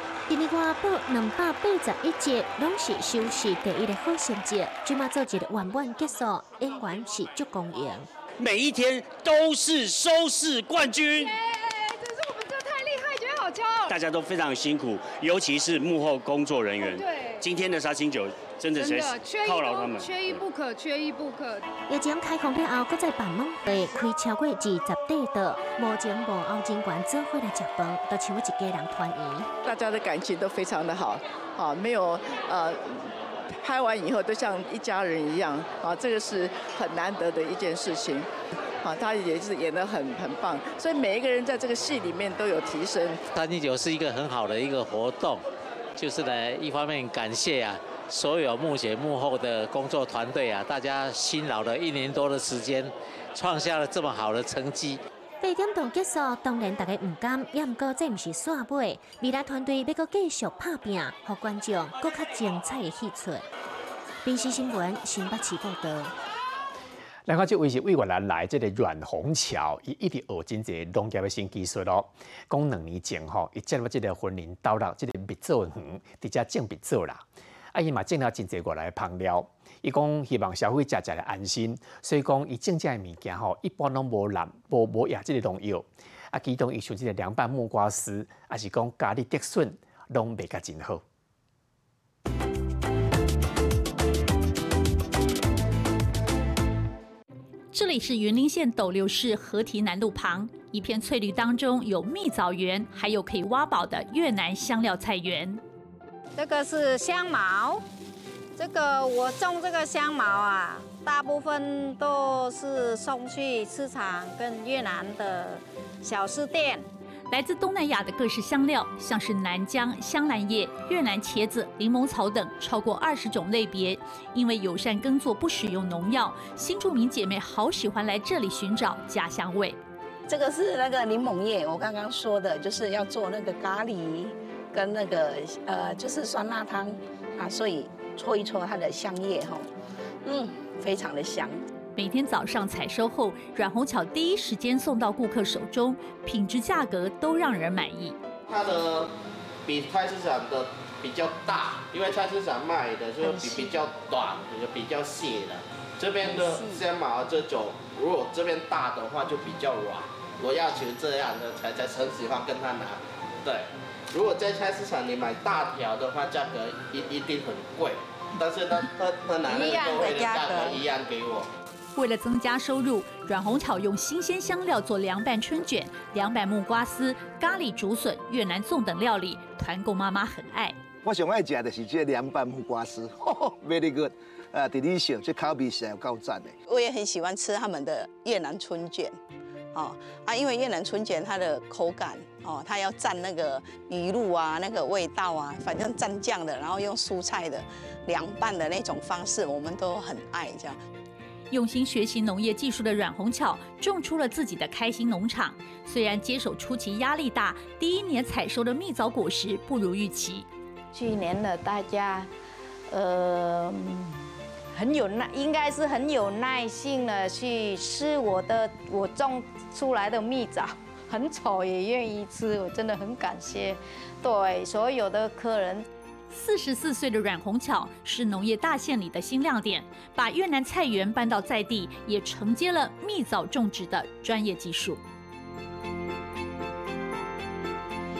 今年外报两百八十一集，拢是收视第一的好成绩，今嘛做一个圆满结束，演员是足公赢。每一天都是收视冠军。这是我们这太厉害，觉得好骄傲。大家都非常辛苦，尤其是幕后工作人员。对，今天的杀青酒真的是犒劳他们，缺一不可，缺一不可。疫情开放了后，搁再办晚会，开超过二十对的，无前无后，尽管做伙来食饭，都像一家人团圆。大家的感情都非常的好，好没有呃。拍完以后都像一家人一样，啊，这个是很难得的一件事情，啊，他也是演得很很棒，所以每一个人在这个戏里面都有提升。三七九是一个很好的一个活动，就是呢，一方面感谢啊，所有幕前幕后的工作团队啊，大家辛劳了一年多的时间，创下了这么好的成绩。八点档结束，当然大家唔甘，也唔过这唔是煞尾。未来团队要搁继续拍拼，和观众搁较精彩的戏出。电视新闻新北市报道。然后这位是为我来来这个阮虹桥，伊一直学真侪农业的新技术咯。讲两年前吼，伊进入这个婚姻道路，这个蜜枣园直接种蜜枣啦。啊，伊嘛种了真侪外来香料。伊讲希望消费者食来安心，所以讲伊种这物件吼，一般拢无染无无压即个农药。啊，其中伊像即个凉拌木瓜丝，还是讲咖喱德笋，拢卖甲真好。这里是云林县斗六市河堤南路旁，一片翠绿当中有蜜枣园，还有可以挖宝的越南香料菜园。这个是香茅。这个我种这个香茅啊，大部分都是送去市场跟越南的小吃店。来自东南亚的各式香料，像是南姜、香兰叶、越南茄子、柠檬草等，超过二十种类别。因为友善耕作，不使用农药，新住民姐妹好喜欢来这里寻找家乡味。这个是那个柠檬叶，我刚刚说的就是要做那个咖喱跟那个呃，就是酸辣汤啊，所以。搓一搓它的香叶哈，嗯，非常的香。每天早上采收后，软红巧第一时间送到顾客手中，品质价格都让人满意。它的比菜市场的比较大，因为菜市场卖的就比比较短，也比较细的。这边的鲜毛这种，如果这边大的话就比较软。我要求这样的才才很喜欢跟他拿，对。如果在菜市场你买大条的话，价格一一定很贵。但是他他他拿那个的价格一样给我。为了增加收入，阮红巧用新鲜香料做凉拌春卷、凉拌木瓜丝、咖喱竹笋、越南粽等料理，团购妈妈很爱。我最爱食的是这凉拌木瓜丝，very good，呃，delicious，这口味是够赞的。我也很喜欢吃他们的越南春卷。哦啊，因为越南春卷它的口感哦，它要蘸那个鱼露啊，那个味道啊，反正蘸酱的，然后用蔬菜的凉拌的那种方式，我们都很爱这样。用心学习农业技术的阮红巧种出了自己的开心农场。虽然接手初期压力大，第一年采收的蜜枣果实不如预期。去年的大家，呃。很有耐，应该是很有耐性的去吃我的我种出来的蜜枣，很丑也愿意吃，我真的很感谢，对所有的客人。四十四岁的阮红巧是农业大县里的新亮点，把越南菜园搬到在地，也承接了蜜枣种植的专业技术。